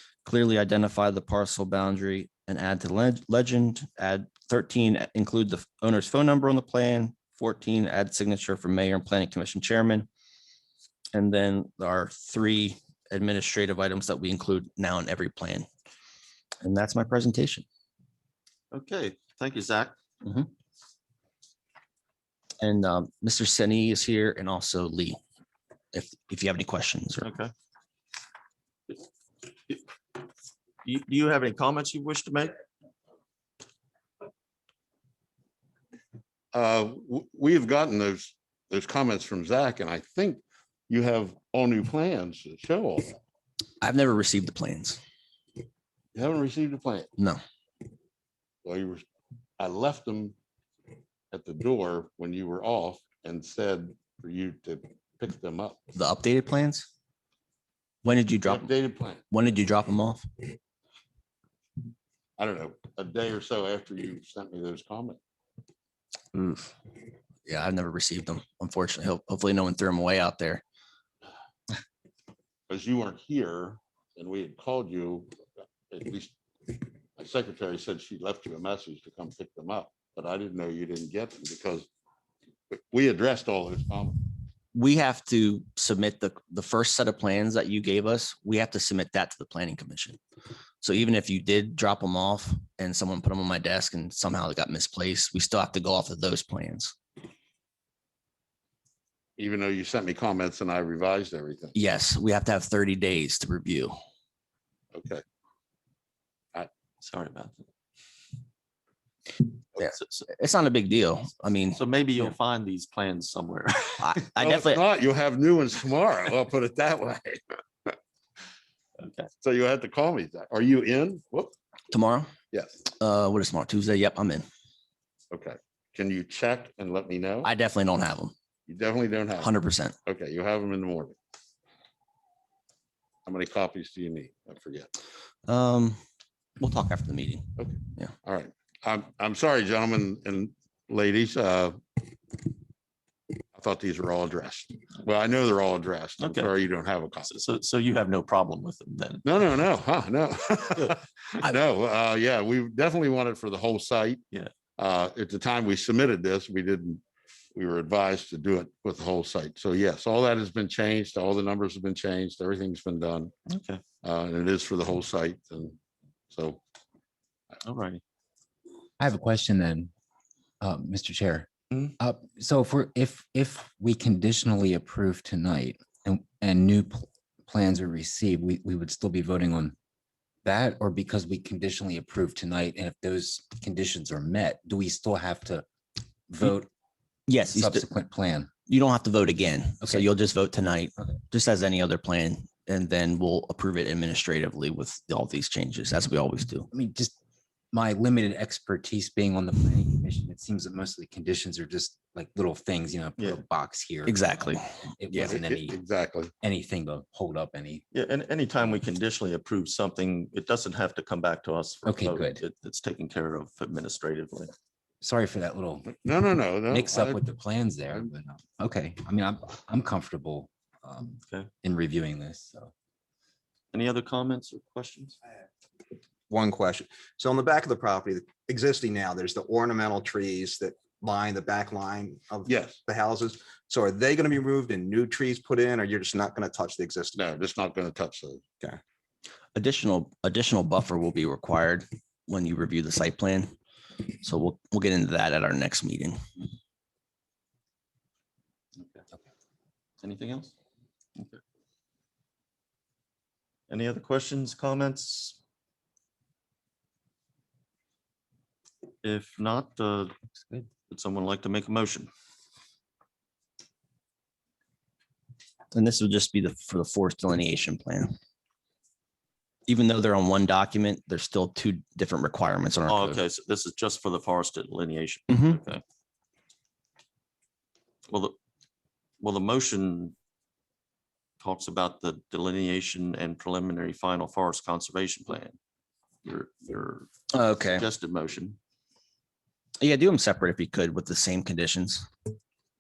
Clearly identify the parcel boundary and add to leg- legend, add thirteen, include the owner's phone number on the plan. Fourteen, add signature for mayor and planning commission chairman. And then there are three administrative items that we include now in every plan. And that's my presentation. Okay, thank you, Zach. And um, Mr. Seni is here and also Lee. If, if you have any questions or Okay. You, do you have any comments you wish to make? Uh, w- we have gotten those, those comments from Zach, and I think you have all new plans that show all. that. I've never received the plans. You haven't received a plan. No. Well, you were, I left them at the door when you were off and said for you to pick them up. The updated plans? When did you drop, Updated plan. when did you drop them off? I don't know, a day or so after you sent me those comments. Oof. Yeah, I've never received them, unfortunately. Ho- Hopefully no one threw them away out there. because you weren't here and we had called you, at least my secretary said she left you a message to come pick them up, but I didn't know you didn't get them because we- we addressed all those comments. We have to submit the, the first set of plans that you gave us. We have to submit that to the planning commission. So even if you did drop them off and someone put them on my desk and somehow it got misplaced, we still have to go off of those plans. Even though you sent me comments and I revised everything. Yes, we have to have thirty days to review. Okay, Sorry about that. Yeah. So- so- It's not a big deal. I mean, So maybe you'll Yeah. find these plans somewhere. I, I Well, if definitely, Not, you'll have new ones tomorrow. I'll put it that way. Okay. So you had to call me. Zach. Are you in? Whoop, tomorrow, yes, uh, what is tomorrow? Tuesday? Yep, I'm in. okay. Can you check and let me know? I definitely don't have them, You definitely don't have. 'em. hundred percent. Okay, you have them in the morning. How many copies do you need? I forget. Um, we'll talk after the meeting. All right. I'm, I'm sorry, gentlemen and ladies. uh, I thought these were all addressed. Well, I know they're all addressed. I'm Okay. sorry you don't have a copy. So- So, so you have no problem with them then? No, no, no, huh, no. Good. No, uh, yeah, we definitely want it for the whole site. Yeah. Uh, at the time we submitted this, we didn't, we were advised to do it with the whole site. So yes, all that has been changed. All the numbers have been changed. Everything's been done. Okay, Uh, and it is for the whole site. And so all right. I have a question then, uh, Mr. Chair. Mm. Uh, so if we're, if, if we conditionally approve tonight and, and new pl- plans are received, we, we would still be voting on that or because we conditionally approve tonight and if those conditions are met, do we still have to vote Yes, you, st- subsequent plan? you don't have to vote again. So Okay. you'll just vote tonight, Okay. just as any other plan. And then we'll approve it administratively with all these changes, as we always do. I mean, just my limited expertise being on the planning commission, it seems that most of the conditions are just like little things, you know, put a Yeah. box here. Um, Exactly. It yeah. wasn't e- e- any, exactly. anything to hold up any. Yeah, and anytime we conditionally approve something, it doesn't have to come back to us. for a Okay, vote. good. It- It's taken care of administratively. Sorry for that little No, no, no, no. mix up I- with the plans there, I'm- but uh, okay, I mean, I'm, I'm comfortable um, Okay. in reviewing this, so. Any other comments or questions? one question. So on the back of the property, existing now, there's the ornamental trees that line the back line of Yes, the houses. So are they going to be removed and new trees put in, or you're just not going to touch the existing? no, just not going to touch those. Additional, additional buffer will be required when you review the site plan. So we'll, we'll get into that at our next meeting. Anything else? Okay. Any other questions, comments? If not, uh, would someone like to make a motion? And this will just be the, for the forest delineation plan. Even though they're on one document, there's still two different requirements on Oh, our code. Okay, so this is just for the forest delineation. Mhm. Okay. Well, the, well, the motion talks about the delineation and preliminary final forest conservation plan. Your, your Okay. suggested motion, Yeah, do them separate if you could with the same conditions.